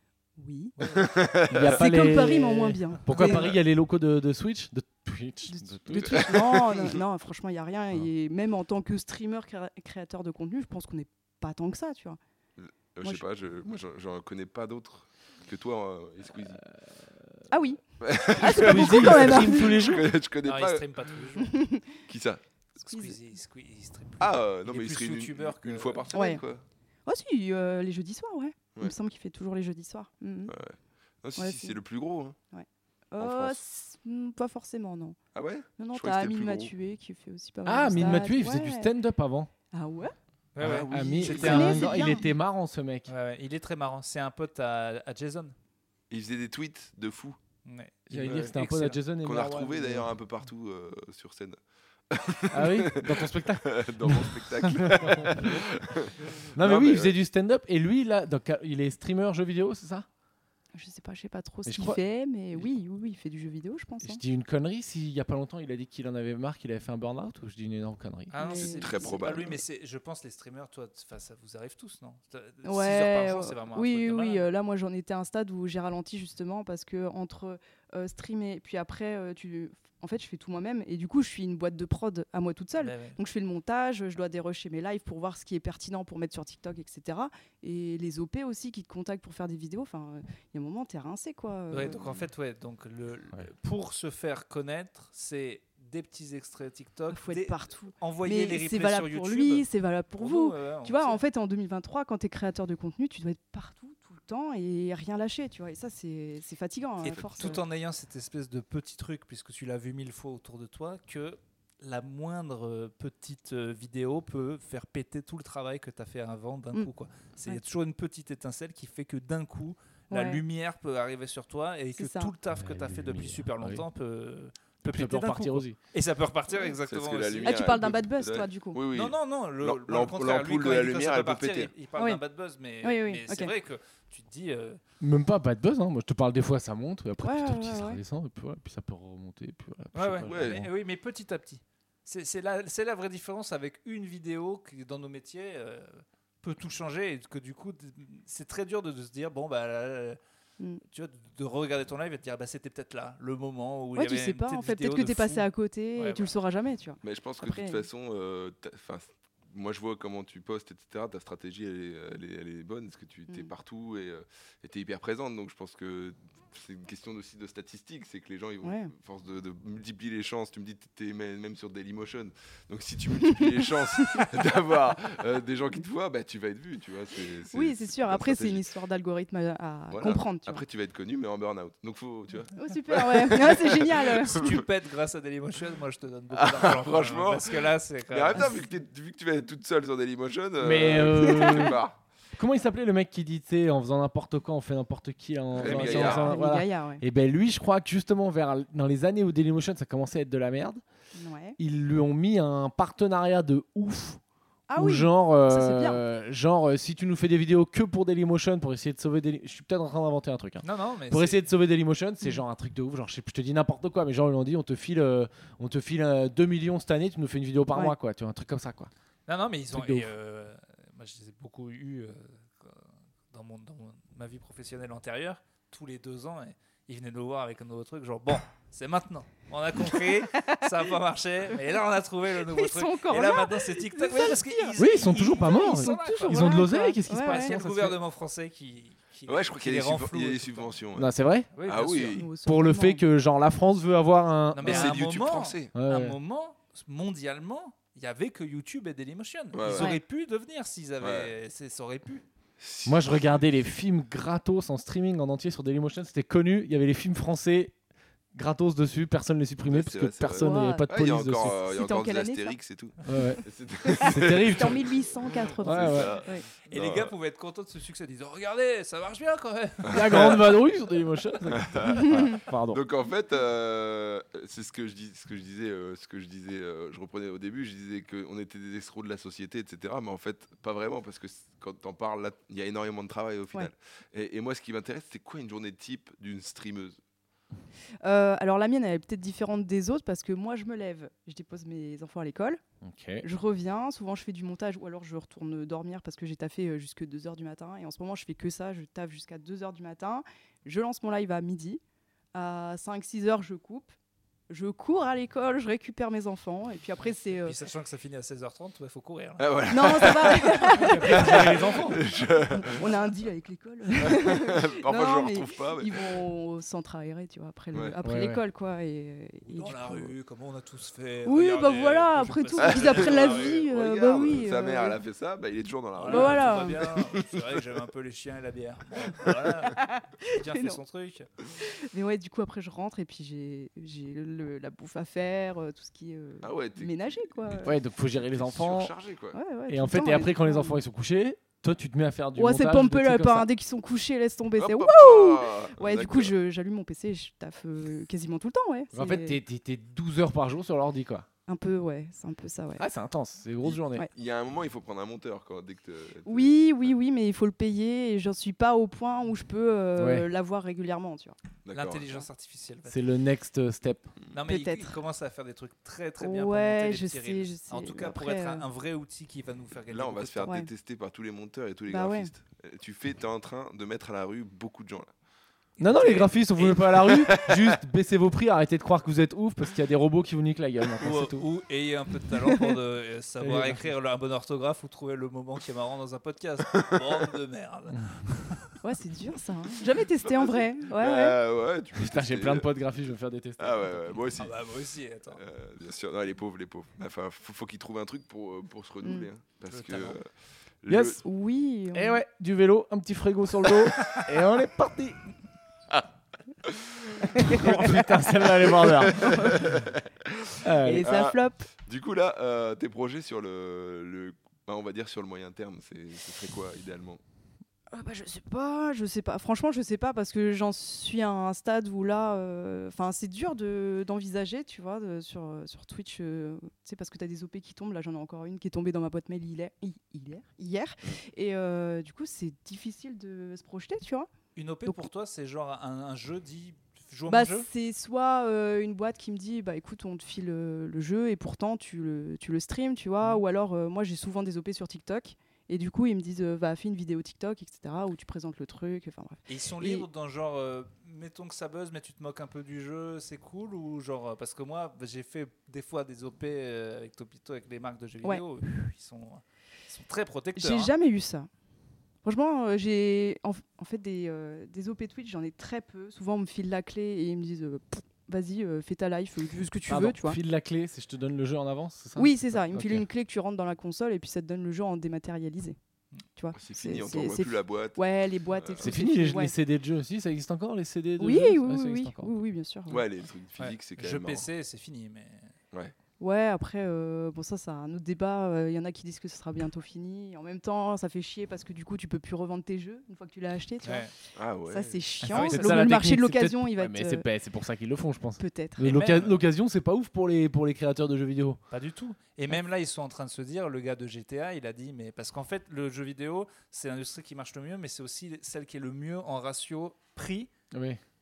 Oui. Il y a C'est pas comme les- Paris, mais en moins bien. Pourquoi à Mais- Paris, il y a les locaux de, de Switch De Twitch de, de de Twitch. Twitch, non, non, non, franchement, il n'y a rien. Non. Et même en tant que streamer, créa- créateur de contenu, je pense qu'on n'est pas tant que ça, tu vois. Euh, Je Moi, sais je- pas, je- moi, j'en- j'en connais pas d'autres que toi, euh, et Squeezie. Ah oui Ah, mais beaucoup, si, quand il même, hein. stream tous les Je jours. connais, je connais Non, il pas. stream pas tous les jours. Qui ça Squeeze. Squeezie, Squeezie, il stream plus. Ah, euh, Il non, est mais il plus stream une, youtubeur une que- fois par semaine, Ouais. quoi. Oh si, euh, les jeudis soirs, ouais. Il me Ouais. semble qu'il fait toujours les jeudis soirs. Mhm. Non, Ah, si, Ouais, si, si. c'est le plus gros. hein. en Euh, France. c'est- hmm, pas forcément, non. Ah ouais Non, non, Je croyais que t'as c'était Amine le plus Mathieu qui fait aussi pas mal Ah, de Mine stats. Mathieu, il faisait du Ouais. stand-up avant. Ah ouais Ouais, ouais. Ah Ami- c'était c'est un- un c'est grand- il bien. était marrant ce mec. Ouais, ouais, il est très marrant. C'est un pote à, à Jason. Il faisait des tweets de fou Ouais. J'allais Ouais, dire que c'était un peu la excellent. Jason et qu'on a bah Marwan, retrouvé mais- d'ailleurs un peu partout euh, sur scène Ah oui, dans ton spectacle. dans mon spectacle. Non, mais Non, oui, mais il faisait du stand-up et lui là, donc, euh, il est streamer jeu vidéo, c'est ça Je sais pas, je sais pas trop ce je qu'il crois- fait, mais oui, oui, oui, il fait du jeu vidéo, je pense. Je hein. dis une connerie. S'il y a pas longtemps, il a dit qu'il en avait marre, qu'il avait fait un burn-out, ou je dis une énorme connerie. Ah non, Mais c'est très Pas probable. lui, mais c'est- je pense les streamers, toi, t- enfin, ça vous arrive tous, non 6 heures par Ouais, jour, ouais. c'est vraiment oui, un truc de oui. malade. euh, là, moi, j'en étais à un stade où j'ai ralenti justement parce que entre euh, streamer, puis après, euh, tu, en fait, je fais tout moi-même et du coup, je suis une boîte de prod à moi toute seule. Ouais, ouais. Donc, je fais le montage, je dois dérusher mes lives pour voir ce qui est pertinent pour mettre sur TikTok, etc. Et les OP aussi qui te contactent pour faire des vidéos. Enfin, euh, il y a un moment, t'es rincé, quoi. euh. Ouais, donc en fait, ouais, donc le, le- Ouais. pour se faire connaître, c'est des petits extraits TikTok, Ah, faut des- être partout. envoyer les Mais c'est replays sur valable YouTube. pour lui, c'est valable pour, Pour vous. nous, ouais, ouais, Tu on vois, en sait. fait, en 2023, quand tu es créateur de contenu, tu dois être partout, tout le temps, et rien lâcher, tu vois. Et ça, c'est c'est fatigant, hein, Et à force. euh. tout en ayant cette espèce de petit truc, puisque tu l'as vu mille fois autour de toi, que la moindre euh, petite euh, vidéo peut faire péter tout le travail que tu as fait avant d'un Mm. coup. quoi. C'est il y a Ouais. toujours une petite étincelle qui fait que d'un coup, la Ouais. lumière peut arriver sur toi et C'est que ça. tout le taf que La tu as fait depuis lumière, super ah oui. longtemps peut, Ça peut péter peut d'un coup. repartir quoi. aussi. Et ça peut repartir Ouais, exactement. c'est ce que la aussi. lumière- Ah, tu parles d'un elle peut- bad buzz, elle- toi, du coup. Oui, oui. Non, non, non, L'am- le- le- le contraire, l'ampoule lui, de quand la il dit que lumière, ça elle peut partir, péter. Il, il parle Oui. d'un bad buzz, mais, Oui, oui, mais c'est ok. vrai que tu te dis. euh, Même pas pas de buzz. Hein. Moi, je te parle des fois, ça monte, et après Ouais, petit à ouais, petit, ouais, ça ouais. redescend, et puis, voilà, puis ça peut remonter. et Puis voilà, puis Ouais, je ouais. sais pas, Ouais. je Mais comprends. oui, mais petit à petit. C'est c'est la, c'est la vraie différence avec une vidéo qui, dans nos métiers, euh, peut tout changer et que du coup, d- c'est très dur de, de se dire bon, bah, là, là, là, Mm. tu vois, de, de regarder ton live et de dire, bah, c'était peut-être là, le moment où il Ouais, y tu avait sais une pas, petite en fait. vidéo Peut-être que de t'es passé fou. à côté et Ouais, tu le sauras jamais, tu vois. Mais je pense que Après, de toute euh, façon, euh, t'as- 'fin, c- moi je vois comment tu postes, etc. Ta stratégie, elle est, elle est, elle est bonne, parce que tu es Mm. partout et euh, et t'es hyper présente. Donc je pense que c'est une question aussi de statistiques, c'est que les gens, ils vont, Ouais. à force de, de multiplier les chances, tu me dis que tu es même sur Dailymotion. Donc si tu multiplies les chances d'avoir euh, des gens qui te voient, bah, tu vas être vu, tu vois. c'est- Oui, c'est sûr. la Après, c'est stratégie. une histoire d'algorithme à, à Voilà. comprendre, tu Après, tu vas être connu, mais en burn-out. Donc faut, tu vois. vois. Oh, super, ouais. Ouais, c'est génial. Si tu pètes grâce à Dailymotion, moi je te donne beaucoup d'argent. quand même, Ah, franchement. Parce que là, c'est quand Mais en même même. temps, vu que, t'es- vu que tu vas être toute seule sur Dailymotion, euh, Mais, euh, quelque part. Comment il s'appelait le mec qui dit, tu sais, en faisant n'importe quoi, on fait n'importe qui en. Rémi en- en- Gaillard. en- Rémi voilà. Gaillard, Ah, ouais. Et ben lui, je crois que justement vers l- dans les années où Dailymotion ça commençait à être de la merde, Ouais. ils lui ont mis un partenariat de ouf. Ah Ou oui. genre, Ça, c'est bien. euh, genre euh, si tu nous fais des vidéos que pour Dailymotion pour essayer de sauver Daily... Je suis peut-être en train d'inventer un truc. hein. Non, non, mais. Pour c'est- essayer de sauver Dailymotion, c'est Mm. genre un truc de ouf. Genre, je, sais- je te dis n'importe quoi, mais genre ils l'ont dit, on te file, euh, on te file euh, 2 millions cette année, tu nous fais une vidéo par Ouais. mois, quoi. Tu vois un truc comme ça, quoi. Non, non, mais ils ont. Truc de et, ouf. euh, moi, je les ai beaucoup eus euh, quand- dans, mon, dans mon- ma vie professionnelle antérieure, tous les deux ans, et ils venaient nous voir avec un nouveau truc, genre, bon, c'est maintenant. On a compris, ça n'a pas marché, mais là, on a trouvé le nouveau Ils truc. sont encore et là, là. maintenant, c'est TikTok. C'est Oui, ça, parce qu'ils- Oui, ils sont toujours pas morts. Ils Ils, sont sont là, toujours quoi. Ils ont de Voilà, l'oseille, quoi. qu'est-ce qui se Ouais, Bah, passe c'est Comment le ça se gouvernement français qui. qui- Ouais, je crois qu'il y, qui a des les subven- renfloue il y a tout des le temps. subventions. ouais. fait Non, c'est vrai. Oui, Ah bien oui, sûr. oui. Pour le fait que genre la France veut avoir un. Non, Mais Mais à c'est un YouTube moment- français. Ouais, à un ouais. moment, mondialement, il n'y avait que YouTube et Dailymotion. Ouais, ils ouais. auraient pu devenir s'ils avaient. c'est- Ça aurait pu. Si- Moi, je regardais les films gratos en streaming en entier sur Dailymotion. C'était connu. Il y avait les films français gratos dessus. Personne ne les supprimait Ouais, parce c'est que vrai, c'est personne vrai. n'avait pas de Ah, il y police a encore, euh, il y C'était a en encore des quelle année, ça astérix et tout. dessus. Ouais, ouais. C'était- C'est terrible. C'était en 1880. Ouais, ouais. Ouais. Et Non, les gars euh, pouvaient être contents de ce succès. Ils disaient Oh, Regardez, ça marche bien quand même. La grande vadrouille sur Dailymotion. Voilà. Pardon. Donc en fait, euh, c'est ce que je dis, ce que je disais, euh, ce que je disais, euh, je reprenais au début, je disais qu'on était des escrocs de la société, etc. Mais en fait, pas vraiment, parce que c- quand t'en parles, là, il y a énormément de travail au final. Et, et moi, ce qui m'intéresse, c'est quoi une journée type d'une streameuse Euh, alors la mienne, elle est peut-être différente des autres parce que moi, je me lève, je dépose mes enfants à l'école, je reviens, souvent je fais du montage ou alors je retourne dormir parce que j'ai taffé euh, jusque 2h du matin. Et en ce moment, je fais que ça, je taffe jusqu'à 2h du matin. Je lance mon live à midi. À 5-6h, je coupe. Je cours à l'école, je récupère mes enfants. Et puis après, c'est... euh, Puis sachant que ça finit à 16h30, il faut courir. Ah voilà. Non, ça va, les enfants. on a un deal avec l'école. Parfois, Non, je ne mais retrouve pas. mais- Ils vont au centre aéré, tu vois, après le- Ouais. après Ouais, ouais. l'école, quoi. Et, et Dans du la coup, rue, comment on a tous fait. Oui, regardez, bah voilà, je après passe tout, la ils journée apprennent dans la rue. vie. euh, bah Ah, Regarde, oui, sa euh, mère, elle a fait ça, bah, il est toujours dans la rue. Bah voilà. tout va bien. C'est vrai que j'avais un peu les chiens et la bière. Bon, voilà. Bien Mais fait non. son truc. Mais ouais, du coup, après, je rentre et puis j'ai- j'ai le- la bouffe à faire, euh, tout ce qui est euh, Ah ouais, t'es- ménager, quoi. Ouais, donc faut gérer les t'es enfants. surchargé, quoi. Ouais, ouais, Et tout en le fait, temps, et après quand les tout enfants ils sont couchés, toi tu te mets à faire du Ouais, c'est montage. pompe des trucs up, comme hein, ça. dès qu'ils sont couchés, laisse tomber, Hop, c'est hop, wouh hop. Ouais, du D'accord. coup, je- j'allume mon PC et je taffe euh, quasiment tout le temps, ouais. En fait, t'es- c'est t'es t'es 12 heures par jour sur l'ordi quoi. Un peu, ouais, c'est un peu ça, ouais. Ah, c'est intense, c'est une grosse journée. Ouais. Il y a un moment, il faut prendre un monteur quand dès que t'es- Oui, oui, oui, mais il faut le payer et j'en suis pas au point où je peux euh, Ouais. l'avoir régulièrement, tu vois. D'accord. L'intelligence artificielle. va C'est le next step. Non, mais il- il, Peut-être. commence à faire des trucs très très bien. pour Ouais, monter des je petits sais, reels. je sais. En tout cas, pour Après, être un, euh, un vrai outil qui va nous faire gagner. Là, on va beaucoup se faire temps. Ouais. détester par tous les monteurs et tous les Bah ouais. graphistes. Euh, Tu fais, t'es en train de mettre à la rue beaucoup de gens là. Non, non, les graphistes, on vous Et- met pas à la rue. Juste baissez vos prix, arrêtez de croire que vous êtes ouf parce qu'il y a des robots qui vous niquent la gueule. Ah, maintenant, c'est tout. Ou, ou ayez un peu de talent pour de, euh, savoir Et- écrire le- un bon orthographe ou trouver le moment qui est marrant dans un podcast. Bande de merde. Ouais, c'est dur, ça. hein. Jamais testé en vrai. Ouais, ouais. Bah, ouais, tu peux Putain, j'ai tester. plein de potes graphistes, je vais me faire détester. Ah ouais, ouais, moi aussi. Ah bah moi aussi, attends. Euh, bien sûr, non, les pauvres, les pauvres. Enfin, faut, faut qu'ils trouvent un truc pour, euh, pour se Mm. renouveler. hein, parce Le que. talent. euh, le- Yes. Oui. on- Et Eh ouais, du vélo, un petit frigo sur le dos, et on est parti. oh putain, celle-là, elle est Euh, mordeur. Et Allez. ça Ah. flop. Du coup, là, euh, tes projets sur le. le bah, on va dire sur le moyen terme, c'est- ce serait quoi idéalement Ah bah, je sais pas, je sais pas. Franchement, je sais pas parce que j'en suis à un stade où là, euh, enfin, c'est dur de d'envisager, tu vois, de- sur euh, sur Twitch. euh, tu sais parce que t'as des op qui tombent. Là, j'en ai encore une qui est tombée dans ma boîte mail hier, hi- hier, hier. Et euh, du coup, c'est difficile de se projeter, tu vois. Une OP Donc- pour toi, c'est genre un, un jeu dit joue à Bah, mon jeu c'est soit euh, une boîte qui me dit bah écoute on te file euh, le jeu et pourtant tu le, tu le stream tu vois Mhm. ou alors euh, moi j'ai souvent des op sur TikTok Et du coup, ils me disent, euh, va, fais une vidéo TikTok, etc., où tu présentes le truc. Enfin, bref. Et ils sont Et- libres dans genre, euh, mettons que ça buzz, mais tu te moques un peu du jeu, c'est cool ou genre euh, parce que moi bah, j'ai fait des fois des OP euh, avec Topito avec les marques de jeux Ouais. vidéo, pff, ils sont, ils sont très protecteurs. J'ai hein. jamais eu ça. Franchement, euh, j'ai en, f- en fait des, euh, des OP Twitch, j'en ai très peu. Souvent, on me file la clé et ils me disent euh, Pff, vas-y, euh, fais ta life, euh, fais ce que tu Pardon, veux, tu vois. File la clé, c'est je te donne le jeu en avance, c'est ça Oui, c'est ça. Ils me Ok. filent une clé que tu rentres dans la console et puis ça te donne le jeu en dématérialisé. Tu vois. C'est fini, on Ah, c'est- t'envoie c'est- plus la boîte. Ouais, les boîtes. et Euh, tout, C'est fini les, ouais. les CD de jeu aussi, ça existe encore les CD de Oui, jeu oui, Ouais, oui, ça existe oui, encore. oui, oui, bien sûr. Ouais, les trucs Ouais. physiques, c'est quand même. Jeu marrant. PC, c'est fini, mais Ouais, après, euh, bon, ça, c'est un autre débat. Euh, Il y en a qui disent que ce sera bientôt fini. En même temps, ça fait chier parce que du coup, tu peux plus revendre tes jeux une fois que tu l'as acheté. Tu vois. Ouais. Ah ouais. Ça, c'est Ah chiant. oui, c'est le, ça, la le marché de technique, c'est l'occasion, peut-être- il va Ouais, être. mais c'est euh, pas- c'est pour ça qu'ils le font, je pense. Peut-être. Le Et loca- même- L'occasion, c'est pas ouf pour les, pour les créateurs de jeux vidéo. Pas du tout. Et même là, ils sont en train de se dire, le gars de GTA, il a dit, mais parce qu'en fait, le jeu vidéo, c'est l'industrie qui marche le mieux, mais c'est aussi celle qui est le mieux en ratio prix-temps Oui.